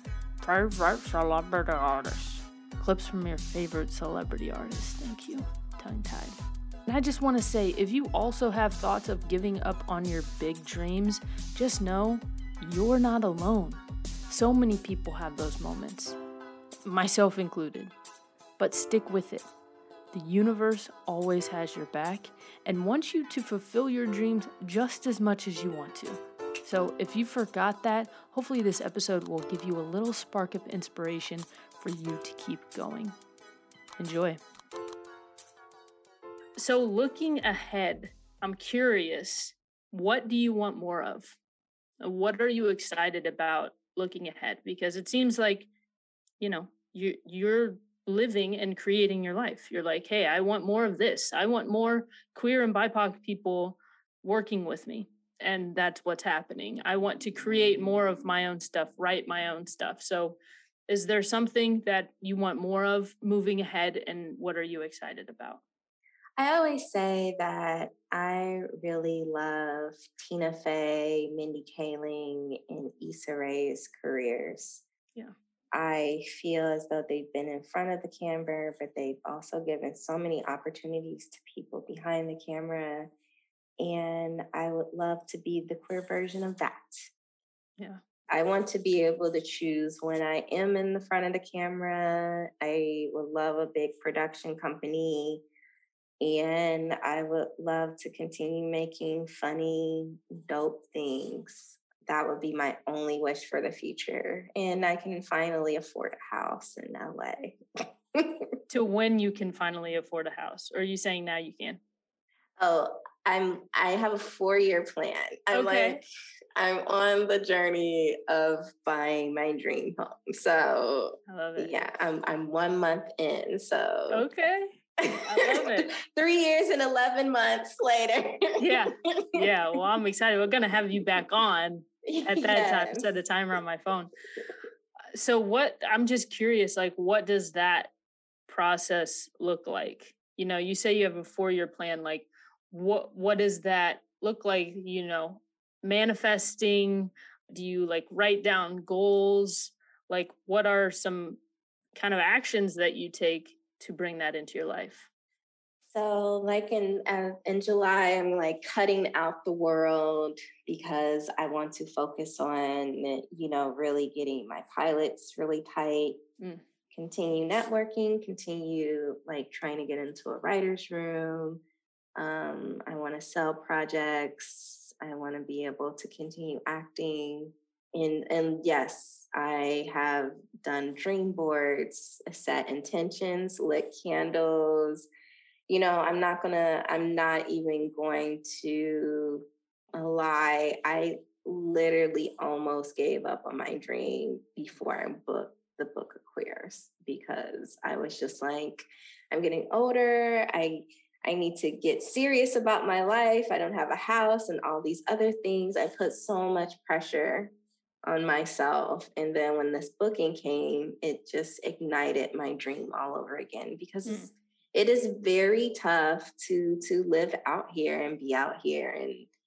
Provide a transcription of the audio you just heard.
artists. Clips from your favorite celebrity artists. Thank you. Tongue tied. And I just want to say if you also have thoughts of giving up on your big dreams, just know you're not alone. So many people have those moments, myself included. But stick with it. The universe always has your back and wants you to fulfill your dreams just as much as you want to. So, if you forgot that, hopefully this episode will give you a little spark of inspiration for you to keep going. Enjoy. So, looking ahead, I'm curious what do you want more of? What are you excited about looking ahead? Because it seems like, you know, you, you're living and creating your life. You're like, hey, I want more of this. I want more queer and BIPOC people working with me. And that's what's happening. I want to create more of my own stuff, write my own stuff. So, is there something that you want more of moving ahead? And what are you excited about? I always say that I really love Tina Fey, Mindy Kaling, and Issa Rae's careers. Yeah. I feel as though they've been in front of the camera, but they've also given so many opportunities to people behind the camera. And I would love to be the queer version of that. Yeah. I want to be able to choose when I am in the front of the camera. I would love a big production company and I would love to continue making funny, dope things. That would be my only wish for the future. And I can finally afford a house in LA. to when you can finally afford a house? Or are you saying now you can? Oh, I'm I have a four year plan. I'm okay. like I'm on the journey of buying my dream home. So I love it. Yeah, I'm I'm one month in. So Okay. I love it. Three years and 11 months later. yeah. Yeah. Well, I'm excited. We're going to have you back on at that yes. time. Set the timer on my phone. So, what I'm just curious, like, what does that process look like? You know, you say you have a four year plan. Like, what what does that look like? You know, manifesting. Do you like write down goals? Like, what are some kind of actions that you take to bring that into your life? So, like in uh, in July, I'm like cutting out the world because I want to focus on you know really getting my pilots really tight, mm. continue networking, continue like trying to get into a writer's room. Um, I want to sell projects. I want to be able to continue acting, and and yes, I have done dream boards, set intentions, lit candles. You know, I'm not gonna, I'm not even going to lie. I literally almost gave up on my dream before I booked the book of queers because I was just like, I'm getting older. I I need to get serious about my life. I don't have a house and all these other things. I put so much pressure on myself. And then when this booking came, it just ignited my dream all over again because mm. it is very tough to to live out here and be out here and